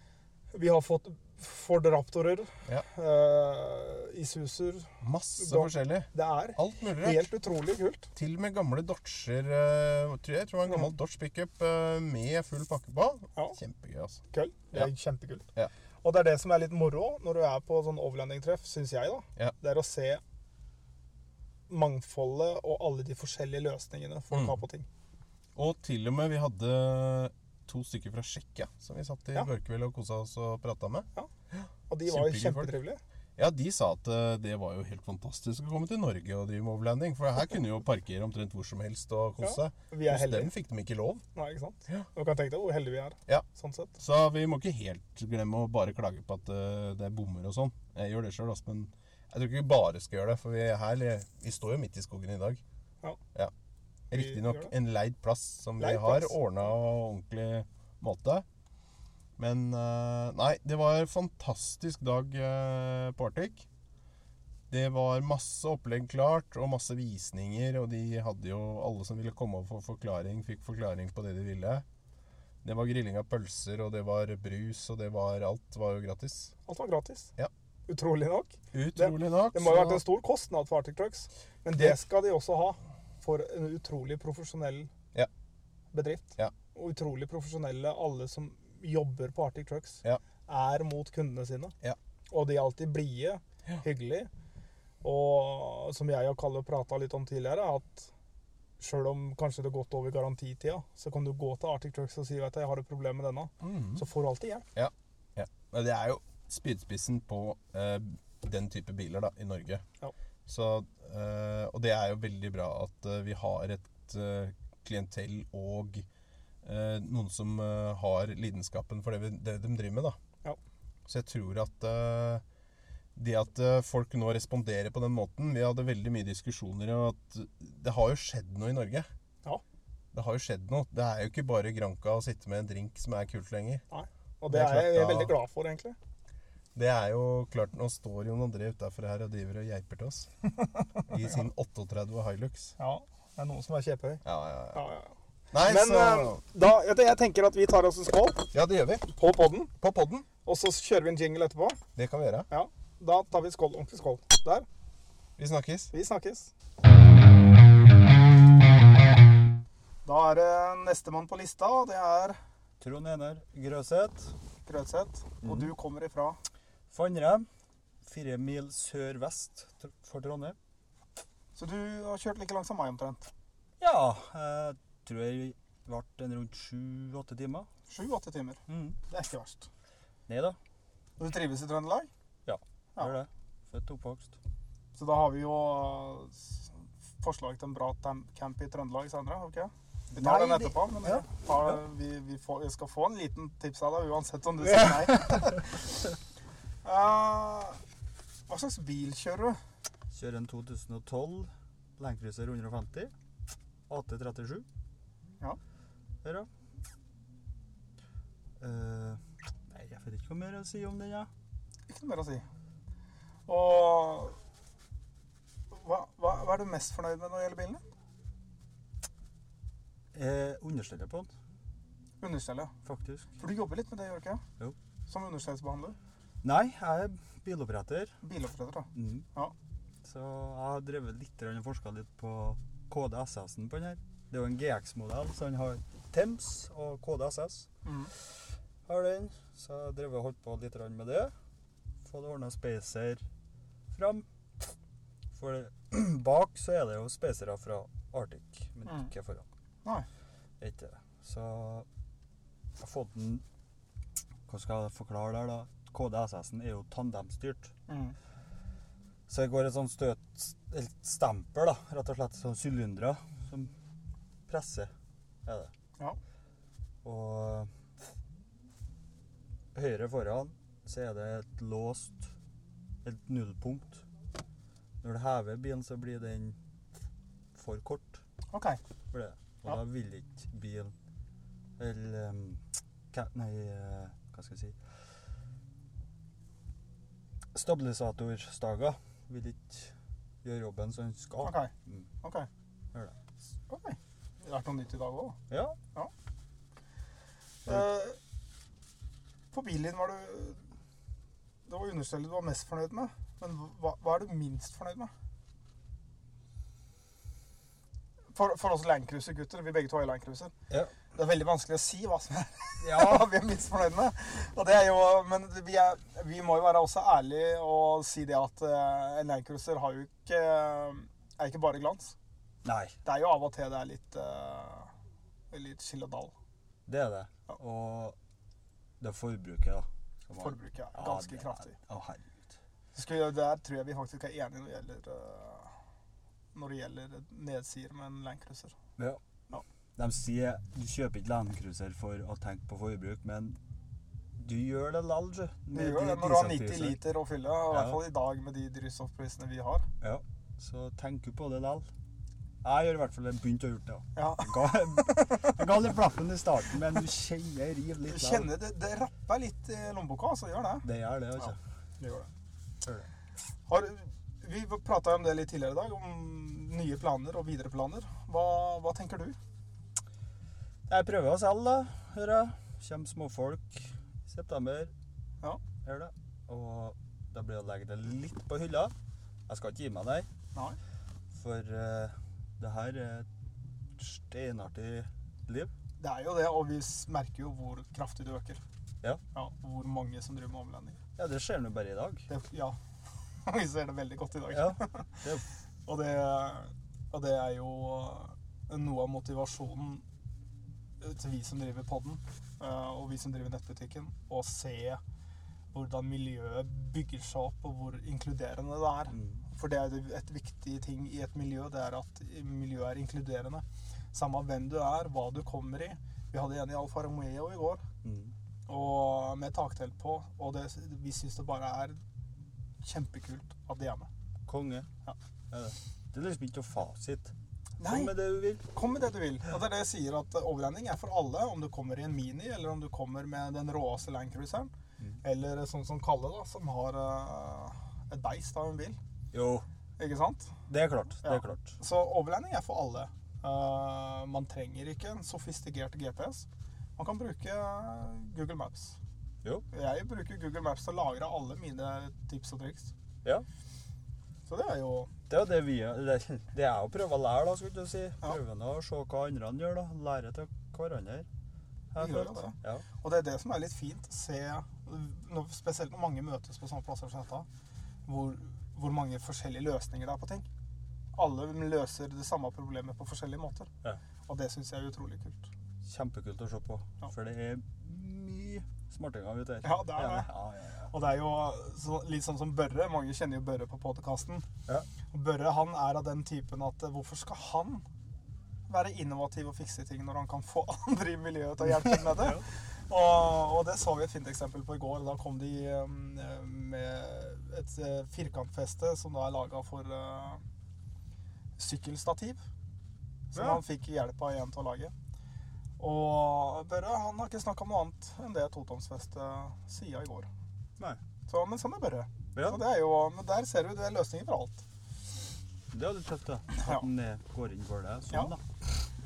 Vi har fått Ford Raptorer, Ja. uh, Isuser Masse Da- forskjellig. Det er Alt mulig rart. helt utrolig kult. Til og med gamle Dodger Uh, tror jeg, jeg tror det var en gammel Dodge pickup uh, med full pakke på. Ja. Kjempegøy, altså. Køll. Det er kjempekult. Ja. Og det er det som er litt moro når du er på sånn overlandingtreff, syns jeg, da. Ja. Det er å se mangfoldet og alle de forskjellige løsningene folk Mm. har på ting. Og til og med vi hadde to stykker fra Tsjekkia som vi satt i Ja. går og kosa oss og prata med. Og de var jo kjempetrivelige. Ja, de sa at eh, det var jo helt fantastisk å komme til Norge og drive med overlanding. For her kunne jo parkere omtrent hvor som helst og kose seg. Vi er Hos heldige. dem fikk de ikke lov. Nei, ikke sant? Ja. Du kan tenke deg hvor heldige vi er. Ja. Sånn sett. Så vi må ikke helt glemme å bare klage på at eh, det er bommer og sånn. Jeg gjør det sjøl, men jeg tror ikke vi bare skal gjøre det. For vi er her, vi står jo midt i skogen i dag. Ja. ja. Riktignok en leid plass som Leid vi har ordna på ordentlig måte. Men eh, nei, det var en fantastisk dag eh, på Arctic. Det var masse opplegg klart, og masse visninger, og de hadde jo Alle som ville komme og få forklaring, fikk forklaring på det de ville. Det var grilling av pølser, og det var brus, og det var Alt var jo gratis. Alt var gratis. Ja. Utrolig nok. Utrolig nok. Det må jo ha vært en stor kostnad for Arctic Trucks, men det skal de også ha for en utrolig profesjonell Ja. bedrift. Ja. Og utrolig profesjonelle alle som jobber på Arctic Trucks, Ja. er mot kundene sine. Ja. Og de er alltid blide, Ja. hyggelige. Og som jeg og Kalle prata litt om tidligere, at sjøl om kanskje det har gått over garantitida, så kan du gå til Arctic Trucks og si at jeg har et problem med denne. Mm. Så får du alltid hjelp. Ja. Men det er jo spydspissen på eh, den type biler da, i Norge. Ja. Så, eh, og det er jo veldig bra at eh, vi har et eh, klientell og eh, noen som eh, har lidenskapen for det, vi, det de driver med. da. Ja. Så jeg tror at det at folk nå responderer på den måten Vi hadde veldig mye diskusjoner om at det har jo skjedd noe i Norge. Ja. Det har jo skjedd noe. Det er jo ikke bare Granca å sitte med en drink som er kult lenger. Og Det det er er jeg veldig glad for, egentlig. Det er jo klart Nå står Jon André utafor her og driver og geiper til oss. I sin 38 Hilux. Ja, det er noen som er kjepehøy. Ja, ja, ja. Ja, ja. Nei, Men så eh, da, jeg, jeg tenker at vi tar oss en skål Ja, det gjør vi. på podden, På podden. og så kjører vi en jingle etterpå. Det kan vi gjøre. Ja, Da tar vi skål, ordentlig skål. Der. Vi snakkes. Vi snakkes. Da er det nestemann på lista, og det er Trond Einar Grøseth. Grøseth. Og mm. du kommer ifra Fannrem. Fire mil sør-vest for Trondheim. Så du har kjørt like langt som meg omtrent. Ja, jeg tror jeg ble en rundt sju-åtte timer. Sju-åtte timer. Mm. Det er ikke verst. Nei da, Og du trives i Trøndelag? Ja. gjør det. Født og oppvokst. Så da har vi jo uh, forslag til en bra camp i Trøndelag senere. ok? Vi tar Nei, den etterpå, men ja. vi, vi, vi, får, vi skal få en liten tips av deg uansett om du sier nei. Eh, hva slags bil kjører du? Kjører en 2012 Landcruiser 150. AT37. Ja. Der, ja. Uh, nei, jeg vet ikke hva mer å si om den, jeg. Ikke noe mer å si. Og hva, hva, hva er du mest fornøyd med når det gjelder bilen? din? Eh, understeller på den, Understellet. faktisk. For du jobber litt med det, gjør du ikke? Jo. Som understellsbehandler. Nei, jeg er biloppretter. Biloppretter, da. Mm. Ja. Så jeg har drevet litt og forska litt på KDSS-en på den her. Det er jo en GX-modell, så den har TEMS og KDSS. Mm. Har den. Så jeg har drevet og holdt på litt med det. Fått ordna spacer fram. For det- bak så er det jo spacere fra Arctic, men Mm. ikke foran. Nei. Ikke det. Så jeg har fått den Hva skal jeg forklare der, da? KDSS-en er jo tandemstyrt. Mm. Så det går et sånt støt, et stempel, da, rett og slett, sånn sylindere som presser, er det. Ja. Og høyre foran så er det et låst, et nullpunkt. Når du hever bilen, så blir den for kort OK. for det. Og Ja. da vil ikke bilen Eller um, Nei, eh, hva skal jeg si Stabilisatorstager vil ikke gjøre jobben som den skal. OK. Mm. ok. Hør Det har vært noe nytt i dag òg. Ja. Eh, på bilen din var du Det var understellet du var mest fornøyd med. Men hva, hva er du minst fornøyd med? For, for oss Landcruiser-gutter, vi begge to har Landcruiser, Ja. Det er veldig vanskelig å si hva som er ja. hva vi er minst fornøyd med. Jo, men vi, er, vi må jo være også ærlige og si det at uh, en Landcruiser har jo ikke, er ikke bare glans. Nei, Det er jo av og til det er litt, uh, litt skill og dall. det er det. Ja. Og det er forbruket, da. som Forbruket Ja, ganske er- kraftig. Å, herregud. Jeg- Der tror jeg vi faktisk er enige når det gjelder, uh, når det gjelder nedsider med en Landcruiser. Ja. Ja. De sier du kjøper ikke Landcruiser for å tenke på forbruk, men du gjør det lall. Du med gjør de det når du har 90 liter å fylle, og i Ja. hvert fall i dag med de drivstoffprisene vi har. Ja, så tenk du på det lall. Jeg gjør i hvert fall begynt å gjøre det. ja. Ja. Jeg ga, litt blaffen i starten, men du kjenner riv litt. Du kjenner det, det rapper litt i lommeboka, så gjør det. Det gjør det, altså. Det gjør det. Gjør det. Har, vi prata om det litt tidligere i dag, om nye planer og videre planer. Hva, hva tenker du? Jeg prøver å selge, da. Hører jeg. Kommer småfolk i september. Ja. Gjør det. Og da blir det å legge det litt på hylla. Jeg skal ikke gi meg der, Nei. for uh, det her er et steinartig liv. Det er jo det, og vi merker jo hvor kraftig det øker. Ja. ja hvor mange som driver med omlending. Ja, det skjer nå bare i dag. Det, ja. vi ser det veldig godt i dag. Ja. Det Og, det, og det er jo noe av motivasjonen til vi som driver podden, eh, og vi som driver nettbutikken, å se hvordan miljøet bygger seg opp, og hvor inkluderende det er. mm. For det er et viktig ting i et miljø, det er at miljøet er inkluderende. Samme hvem du er, hva du kommer i. Vi hadde en i Alfa Romeo i går, Mm. og med taktelt på, og det, vi syns det bare er kjempekult at de er med. Konge. Ja. Det. det er liksom ikke noe fasit. Nei. Kom med det du vil. Kom med det du vil. Og det er det jeg sier, at overlanding er for alle, om du kommer i en Mini, eller om du kommer med den råeste Landcruiseren, Mm. eller sånn som Kalle, da, som har uh, et beist av en bil. Jo, Ikke sant? det er klart. Det er klart. Så overlanding er for alle. Uh, man trenger ikke en sofistikert GPS. Man kan bruke Google Maps. Jo. Jeg bruker Google Maps til å lagre alle mine tips og triks. Ja. Så det er jo Det er det vi Det, det er å prøve å lære, da, skulle du si. Ja. Prøve å se hva andre gjør, da. Lære til hverandre. Vi gjør jo det. Ja. Og det er det som er litt fint. Se, når, spesielt når mange møtes på sånne plasser som dette, hvor, hvor mange forskjellige løsninger det er på ting. Alle løser det samme problemet på forskjellige måter. Ja. Og det syns jeg er utrolig kult. Kjempekult å se på. Ja. For det er mye smartinger ute her. Ja, det er det. Ja, ja, ja. Og det er jo så, litt sånn som Børre. Mange kjenner jo Børre på podkasten. Ja. Børre han er av den typen at eh, hvorfor skal han være innovativ og fikse ting når han kan få andre i miljøet til å hjelpe med det? og, og det så vi et fint eksempel på i går. Da kom de um, med et uh, firkantfeste som da er laga for uh, sykkelstativ. Som Ja. han fikk hjelp av en til å lage. Og Børre han har ikke snakka om noe annet enn det totonsfestet sier i går. Nei. Så, men sånn er bare. Ja. Så det er jo, men der ser du det er løsninger for alt. Det er litt tøft, da. Ja. At den er- går inn for det. Sånn, Ja. da.